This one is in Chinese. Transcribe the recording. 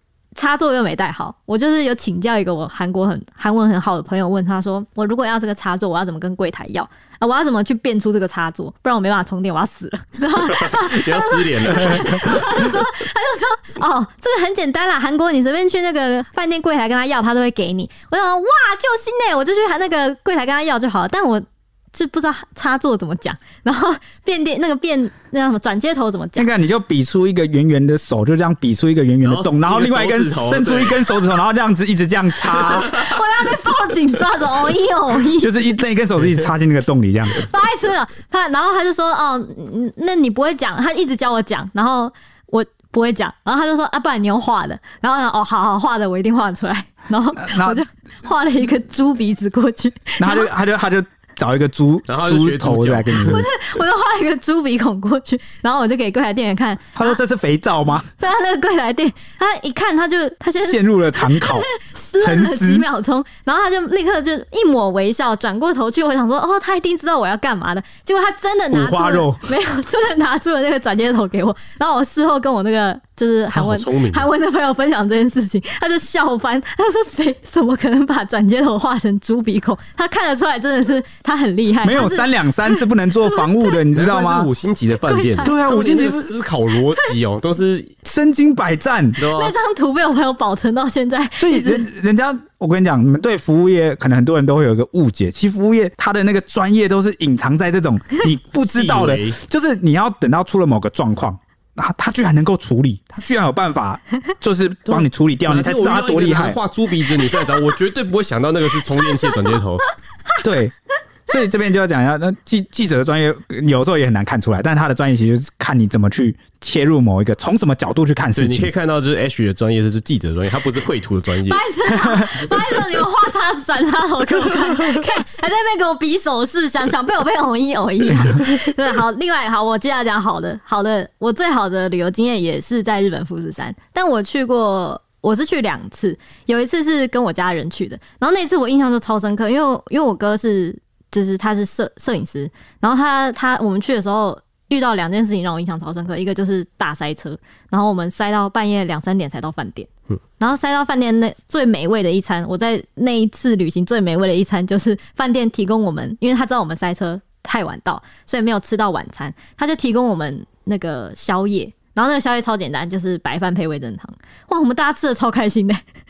插座又没带好，我就是有请教一个我韩国很韩文很好的朋友，问他说，我如果要这个插座，我要怎么跟柜台要啊？我要怎么去变出这个插座？不然我没办法充电，我要死了。不要失联了，哦，这个很简单啦，韩国你随便去那个饭店柜台跟他要，他都会给你。我想说哇，救星呢、我就去他那个柜台跟他要就好了。但我就不知道插座怎么讲，然后变电那个变那叫什么转接头怎么那 讲，个你就比出一个圆圆的手，就这样比出一个圆圆的洞，然然后后另外一根一个手指头伸出一根手指头，然后这样子一直这样 插，我要被报警抓走，哦一哦一， 就是一那一根手指一直插进那个洞里这样子。白痴了。他然后他就说哦，嗯那你不会讲，他一直教我讲，然后我不会讲，然后他就说啊，不然你用画的，然后呢哦，好好画的，我一定画得出来。然后那我就画了一个猪鼻子过去，然后他就他就他就找一个猪然后他就猪学猪头脚来给你闻， 我就画一个猪鼻孔过去，然后我就给柜台店员看，他说这是肥皂吗？对他那个柜台店，他一看他就他先陷入了长考。愣了沉思几秒钟，然后他就立刻就一抹微笑，转过头去，我想说哦，他一定知道我要干嘛的，结果他真的拿五出花了肉 没有，真的拿出了那个转接头给我，然后我事后跟我那个就是韩文他好聪明哦韩文的朋友分享这件事情，他就笑翻，他说谁怎么可能把转接头画成猪鼻孔？他看得出来真的是他很厉害，没有他是三两三是不能做防务的，你知道那是吗五？星级的饭店，对啊五星级他们那个思考逻辑 哦，都是身经百战。对吧、那张图被我朋友保存到现在，所以人人家，我跟你讲，你们对服务业可能很多人都会有一个误解，其实服务业它的那个专业都是隐藏在这种你不知道的细微，就是你要等到出了某个状况，啊，他居然能够处理，他居然有办法，就是帮你处理啊掉，你才知道他多厉害。画猪鼻子，你再找我， 绝对不会想到那个是充电器转 接头。 对，所以这边就要讲一下，那记记者的专业有时候也很难看出来，但他的专业其实就是看你怎么去切入某一个，从什么角度去看对，事你可情。以看到，就是 H 的专业是记者的专业，他不是绘图的专业白。痴啊！白痴！你们画叉子转叉头给我看，看还在那边给我比手势，想想被我被偶一偶一啊！对，好，另外好，我接下来讲好的，好的，我最好的旅游经验也是在日本富士山，但我去过。我是去两次，有一次是跟我家人去的，然后那次我印象就超深刻，因为我因为我哥是就是他是摄摄影师，然后他他我们去的时候遇到两件事情让我印象超深刻，一个就是大塞车，然后我们塞到半夜两三点才到饭店，然后塞到饭店那最美味的一餐，我在那一次旅行最美味的一餐就是饭店提供我们，因为他知道我们塞车太晚到，所以没有吃到晚餐，他就提供我们那个宵夜。然后那个宵夜超简单，就是白饭配味噌汤。哇，我们大家吃的超开心的，